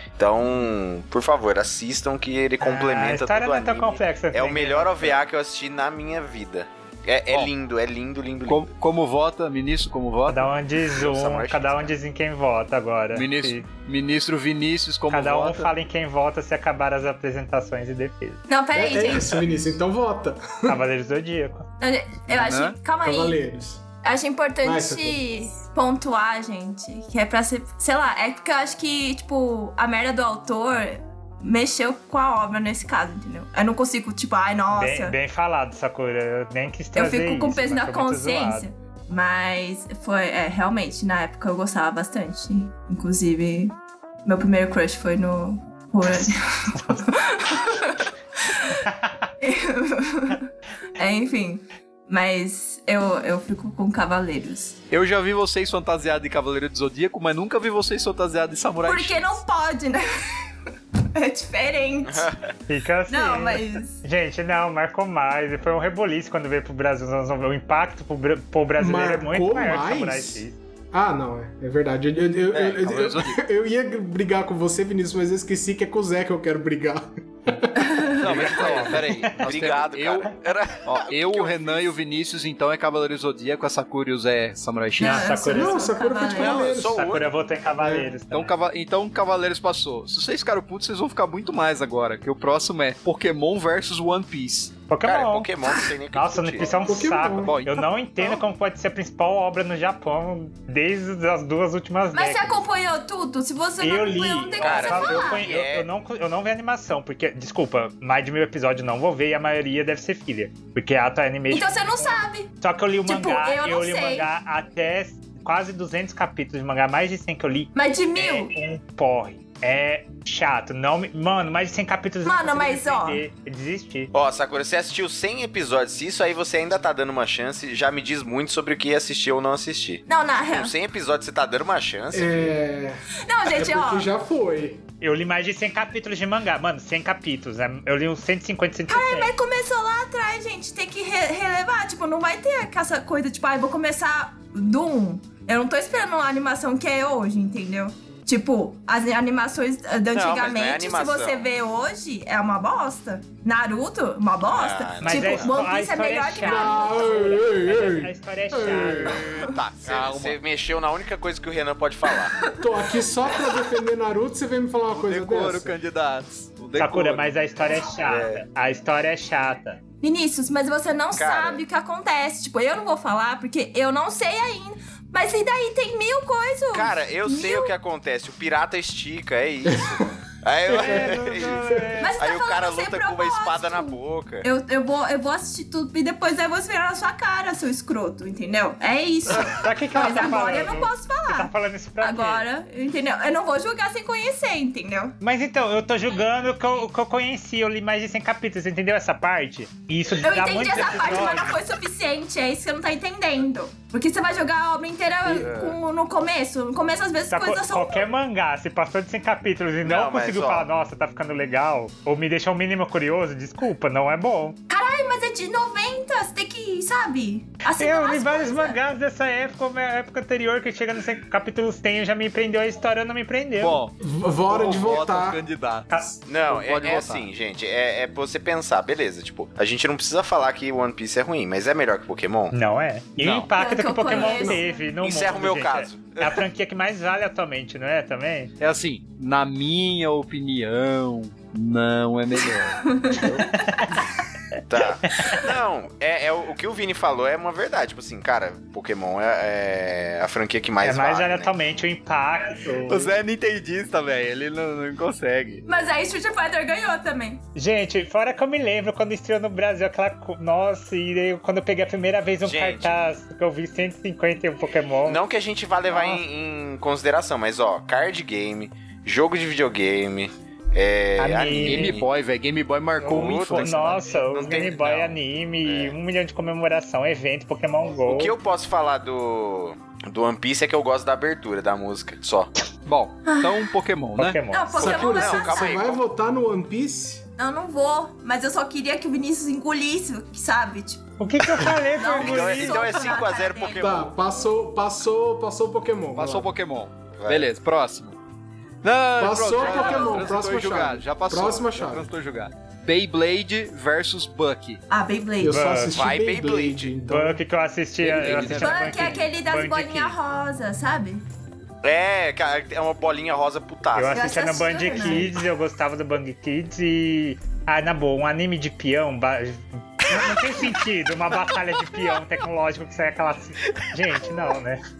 Então, por favor, assistam que ele complementa Ah, a história todo não é tão anime. complexa. É o assim, melhor né? OVA que eu assisti na minha vida. É, é Bom. lindo, é lindo, lindo, lindo. Como, como vota, ministro, como vota? Cada um diz um, Samurai cada X, um diz em quem vota agora. Ministro, E ministro Vinícius, como Cada um vota? fala em quem vota se acabar as apresentações e defesa. Não, pera aí, É, é gente. isso, Vinícius. Então vota, Cavaleiro do Zodíaco. Eu acho. Calma aí. cavaleiros. Acho Né? Então, Vai, importante Sophie. pontuar, gente, que é pra ser. Sei lá, é porque eu acho que, tipo, a merda do autor mexeu com a obra nesse caso, entendeu? Eu não consigo, tipo, ai, nossa. Bem, bem falado, Sakura. Eu nem quis eu trazer fico com isso, peso mas na foi muito zoado. consciência. Mas foi, é, realmente, na época eu gostava bastante. Inclusive, meu primeiro crush foi no Rural. é, enfim. Mas eu, eu fico com cavaleiros. Eu já vi vocês fantasiados de Cavaleiro do Zodíaco, mas nunca vi vocês fantasiados de Samurai Porque não pode, né? É diferente. Fica assim. Não, mas. Gente, não, marcou mais. E foi um reboliço quando veio pro Brasil nos anos 90. O impacto pro, bra- pro brasileiro é muito Marcou maior que mais? Samurai X. Ah, não, é, é verdade. Eu, eu- eu- É, eu- Cavaleiro do eu- Zodíaco. eu ia brigar com você, Vinícius, mas eu esqueci que é com o Zé que eu quero brigar. Não, mas então, ó, peraí. Nós Obrigado, temos- cara. Eu, ó, eu, o Renan e o Vinícius, então, é Cavaleiro do Zodíaco, a Sakura e o Zé é Samurai X. Não, eu sou- Sakura. eu sou Não, Sakura foi de cavaleiro. Não, eu cavaleiros. sou o Sakura votou em Cavaleiros. Então, também. cava- então Cavaleiros passou. Se vocês ficaram putos, vocês vão ficar muito mais agora, que o próximo é Pokémon versus One Piece. Pokémon. Cara, Pokémon não tem nem o que Nossa, discutir. isso é um Pokémon. saco. Bom, Eu não entendo como pode ser a principal obra no Japão desde as duas últimas Mas você décadas. acompanhou tudo? Se você não Eu li. acompanhou, não tem Cara, como eu, você falar. conhe- eu, eu não, eu não vi animação, porque, desculpa, mais de mil episódios não vou ver e a maioria deve ser filha. Porque a Toei Animation. Então você não sabe. Só que eu li o tipo, mangá, eu eu, não li o sei. mangá até quase 200 capítulos de mangá, mais de 100 que eu li. Mas de É mil. um porre. É chato. Não me... Mano, mais de 100 capítulos eu não Mano, consigo mas, ó. entender. Eu é desisti. Ó, Sakura, você assistiu 100 episódios. Se isso aí você ainda tá dando uma chance, já me diz muito sobre o que assistir ou não assistir. Não, na real. Com 100 episódios você tá dando uma chance? É, Não, é gente, ó. porque já foi. Eu li mais de 100 capítulos de mangá. Mano, 100 capítulos. né? Eu li uns 150, 160. Mas começou lá atrás, gente. Tem que re- relevar. Tipo, não vai ter essa coisa, tipo, ai, vou começar do 1. Eu não tô esperando uma animação que é hoje, entendeu? Tipo, as animações Não, eh, de mas não é antigamente, se animação. você vê hoje, é uma bosta. Naruto, uma bosta. Ah, mas tipo, a histó- One a Piece é história melhor é que chata. Naruto. Ah, ei, ei, A ei. história é chata. Tá, calma. você mexeu na única coisa que o Renan pode falar. Tô aqui só pra defender Naruto, você vem me falar uma coisa Decoro, dessa? candidatos. O decoro. Sakura, mas a história é chata. A história é chata. Vinícius, mas você não Cara. sabe o que acontece. Tipo, eu não vou falar porque eu não sei ainda. Mas e daí? Tem mil coisas. Cara, eu sei o que acontece. O pirata estica, é isso. Aí, eu- é isso. Mas você Aí tá o falando cara sem luta com uma propósito. espada na É. boca. Eu, eu, vou, eu vou assistir tudo e depois eu vou esfregar na sua cara, seu escroto, entendeu? É isso. Pra que, que ela Mas tá agora falando? eu não posso Você tá falar. falando isso pra quê? Agora, entendeu? Eu não vou julgar sem conhecer, entendeu? Mas então, eu tô julgando o que eu, o que eu conheci, eu li mais de 100 capítulos, entendeu essa parte? E isso Eu dá entendi muito essa parte, mas não episódio. foi suficiente. É isso que você não tá entendendo. Porque você vai jogar a obra inteira com- no começo. No começo, às vezes, é. Tá, coisas co- são. qualquer mangá, se passou de 100 capítulos e não, Não, mas, conseguiu ó. falar, nossa, tá ficando legal, ou me deixou o mínimo curioso, desculpa, não é bom. Ai, mas é de 90, você tem que, sabe? eu Aceitar li as vários coisas. mangás dessa época, ou época anterior, que chega nos 100 capítulos tem, já me prendeu a história, não me prendeu. Ah, Bom, V- Vora de como votam votar. candidatos. Não, Não é, pode é votar. assim, gente. É, é pra você pensar, beleza. Tipo, a gente não precisa falar que One Piece é ruim, mas é melhor que Pokémon? Não é. E Não. o impacto É o que que o eu Pokémon conheço. teve no Encerra mundo, o meu gente. caso. É a franquia que mais vale atualmente, não é? Também? É assim, na minha opinião, não é melhor. Tá. Não, é, é o o que o Vini falou é uma verdade. Tipo assim, cara, Pokémon é, é a franquia que mais é mais vale, né? atualmente o impacto. o Zé é nintendista, velho, ele não, não consegue. Mas aí Street Fighter ganhou também. Gente, fora que eu me lembro quando estreou no Brasil aquela. co- Nossa, e daí quando eu peguei a primeira vez um Gente. cartaz que eu vi 151 Pokémon. Não que a gente vá levar em, em consideração, mas ó, card game, jogo de videogame, É, Anime. anime. Game Boy, velho. Game Boy marcou assim. uma Puta infância. Nossa, não o tem- Game Boy não. É. anime, um milhão de comemoração, evento, Pokémon GO. O que eu posso falar do, do One Piece é que eu gosto da abertura da música, só. Bom, então Pokémon, né? Pokémon. Não, Pokémon Sakura, vai não, passar. calma aí. Você vai votar no One Piece? Eu não vou, mas eu só queria que o Vinícius engolisse, sabe? Tipo, O que, que eu falei pra Não, Então, é- engolir? então é 5x0 Tá. Tá, Pokémon. passou, passou, passou o Pokémon. Passou o vai lá. Pokémon. Vai. Beleza, próximo. Não, Passou pronto, o já- Pokémon, transitor próxima julgado, chave. Já passou. Próxima já chave. transitor julgado. Beyblade versus Bucky. ah, Beyblade. Eu só assisti Vai, Beyblade. Beyblade, então. Bunk que eu assisti. Eu assisti tá Bunk é Bunk. né? aquele das Bunk bolinhas rosas, sabe? É, cara, é uma bolinha rosa Eu putaça. assistia no assisti Band também. Kids, eu gostava do Band Kids e. Ah, na boa, um anime de peão. ba- Não, não tem sentido uma batalha de peão tecnológico que sai aquela. Gente, não, né?